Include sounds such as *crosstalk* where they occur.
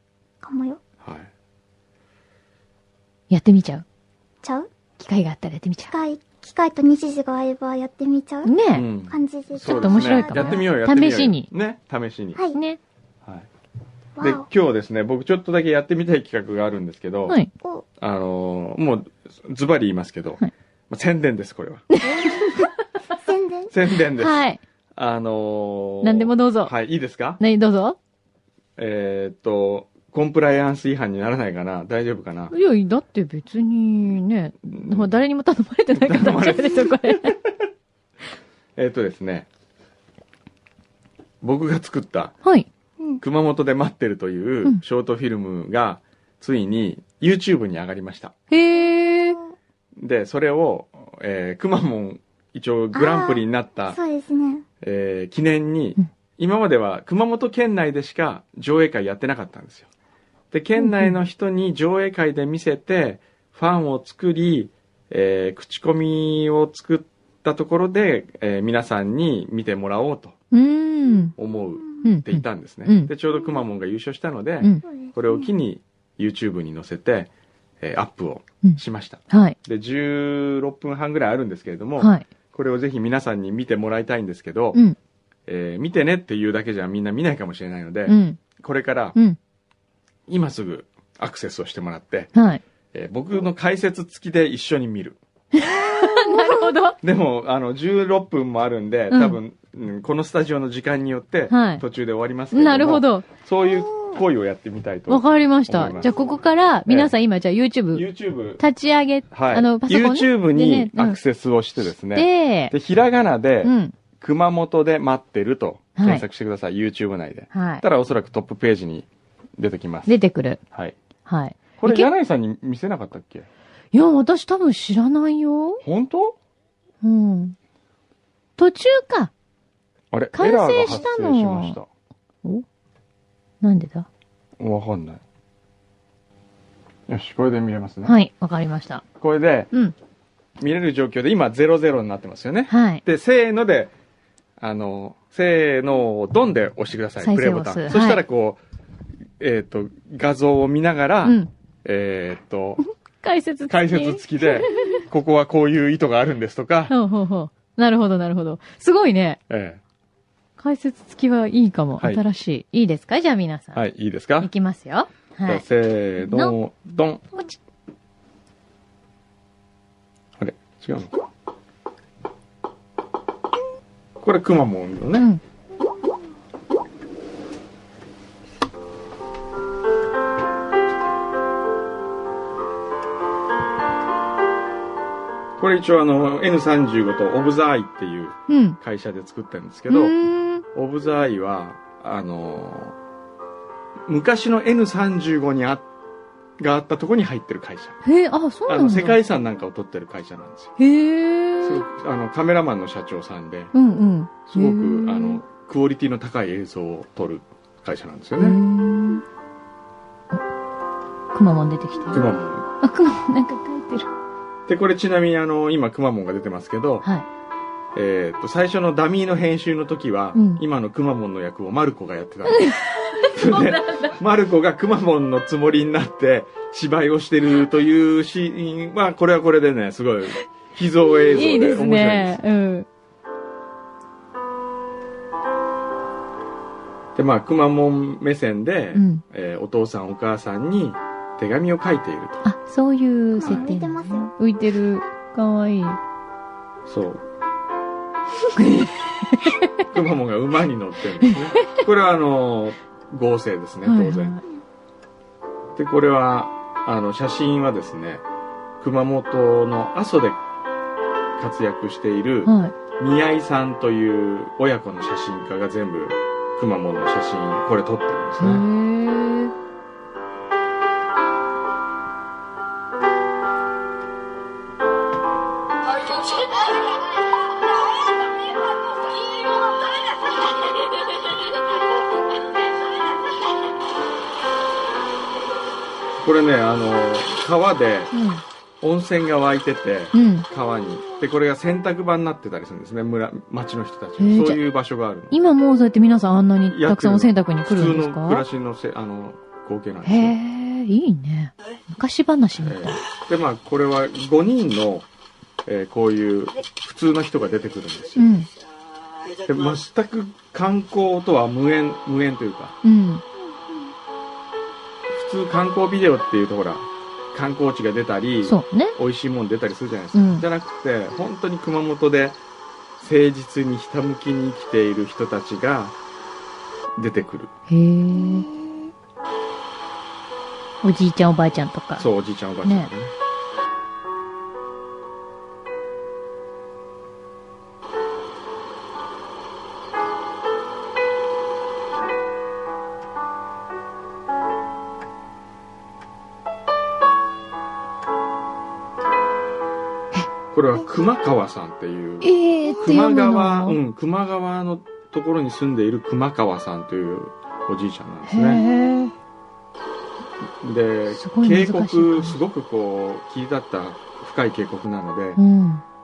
かもよ。え。はい。やってみちゃう。ちゃう機会があったらやってみち機ゃ械、機械と日時が合えばやってみちゃうう。ねん感じで。ちょっと面白いかもそうですねやってみよう、やってみよう。試しにね、試しに。はい。ね。はい。わで、今日ですね、僕ちょっとだけやってみたい企画があるんですけど、はい。お。おあのーもう、ズバリ言いますけど、はいまあ宣伝です、*laughs* これは。宣伝宣伝です。はい。あのー何でもどうぞ。はい、いいですか何どうぞ。えーっと、コンプライアンス違反にならないかな大丈夫かないや、だって別にね、ほら誰にも頼まれてない頼まれ形でしょ、これ。えーっとですね、僕が作ったはい。うん。熊本で待ってるといううんショートフィルムが、ついに YouTube に上がりました。へえ。で、それを、えー、くまモン一応グランプリになった、そうですね。えー記念に、うん今までは熊本県内でしか上映会やってなかったんですよ。で、県内の人に上映会で見せて、ファンを作り、えー口コミを作ったところで、えー皆さんに見てもらおうとうーん。思うっうん。ていたんですね。うんで、ちょうどくまモンが優勝したので、うん。そうですねこれを機に YouTube に載せて、えーアップをしました。はい。で、16分半ぐらいあるんですけれども、はい。これをぜひ皆さんに見てもらいたいんですけど、うん。えー見てねっていうだけじゃみんな見ないかもしれないので、うん。これからうん。今すぐアクセスをしてもらって、はい。えー僕の解説付きで一緒に見る。なるほ *laughs* ど。でも、あの、16分もあるんで、うん多分、うんこのスタジオの時間によってはい、途中で終わりますけれども、なるほど。そういう恋をやってみたいわと。かりまし思たいま。すじゃあ、ここから、皆さん今、じゃあ YouTube YouTube、立ち上げ、はい、あの、パソコンね YouTube でにねうんアクセスをしてですね、で、で、ひらがなでう、ん。熊本で待ってるとはい検索してください、YouTube 内で。はたらおそらくトップページに出てきまい。す。出てくる。はい。はい。これ、いけ柳井さんに見せなかったっけいや、私多分知らないよ。本当うん。途中か。あれ、完エラー成が発したの生しました。なんでだわかんない。よし、これで見れますね。はい。わかりました。これでうん。見れる状況で、今00になってますよね。はい。で、せーので、あの、せーのをドンで押してください、再プレ生をイボ押タすン。そしたらこう、えっ、と、画像を見ながら、うん。えっ、と、解説付き。解説付 *laughs* きで、ここはこういう意図があるんですとか、ほうほうほう。なるほど、なるほど。すごいね。え解説付きはいいかも。はい新しい。いいですかじゃあ皆さん。えはい、いいですかいきますよ。はじゃあい。せーの、ドン。ポチあれ違うのかこれくまモンのうね。ん。これ一応あの N35 とオブザーイっていううん。会社で作ってるんですけうど、ーん。オブザーイは、あのー昔の N35 にあ、があったとこに入ってる会社。へえ、あ、そうあなんの、だ。世界遺産なんかを撮ってる会社なんですよ。へすごえ。く、あの、カメラマンの社長さんで、うんうん。すへごく、えあの、、クオリティの高い映像を撮る会社なんですようーね。ん。あくまモン出てきてくる。まモン。あ、くまモンなんか書いてる。で、これちなみにあの、今くまモンが出てますけど、はえーっと、最初のダミーの編集の時は、うん今のくまモンの役をマルコがやってた *laughs* んです。それで、マルコがくまモンのつもりになって芝居をしてるというシーンは、これはこれでね、すごい秘蔵映い。像いいで面白いでですす。ね。うん。で、まあ、くまモン目線で、うんえーお父さんお母さんに手紙を書いていると。あ、そういう設定なのね。浮いてる。かわいい。 *laughs* そう。くまモンが馬に乗ってるんですね。これはあの、合成ですね、当然。はいはいでこれはあの写真はですね熊本の阿蘇で活躍しているはい。宮井さんという親子の写真家が全部くまモンの写真、これ撮ってるんですへね。ーこれね、あの、川でう温泉が湧いてて、ん。うん。川に。で、これが洗濯場になってたりするんですね、村、町の人たちへの。ーそういう場所があるの。今もうそうやって皆さんあんなにたくさんお洗濯に来普る通んですの暮らかしのせ、あの、光景なんですへよ。え、いいね。昔話みたい。で、まあ、これは5人の、えーこういう普通の人が出てくるんですうよ。ん。で、全く観光とは無縁、無縁というか、うん。普通観光ビデオっていうとほら、観光地が出たり、そうね。美味しいもん出たりするじゃないですか。うんじゃなくて、本当に熊本で誠実にひたむきに生きている人たちが出てくる。へえ。おじいちゃんおばあちゃんとか。そう、おじいちゃんおばあちゃんがね。これは熊川さんっていう、ええって読熊むの川、うん、熊川のところに住んでいる熊川さんというおじいちゃんなんですね。へえ。ですごい難しい渓か谷らすごくこう切り立った深い渓谷なので、うん。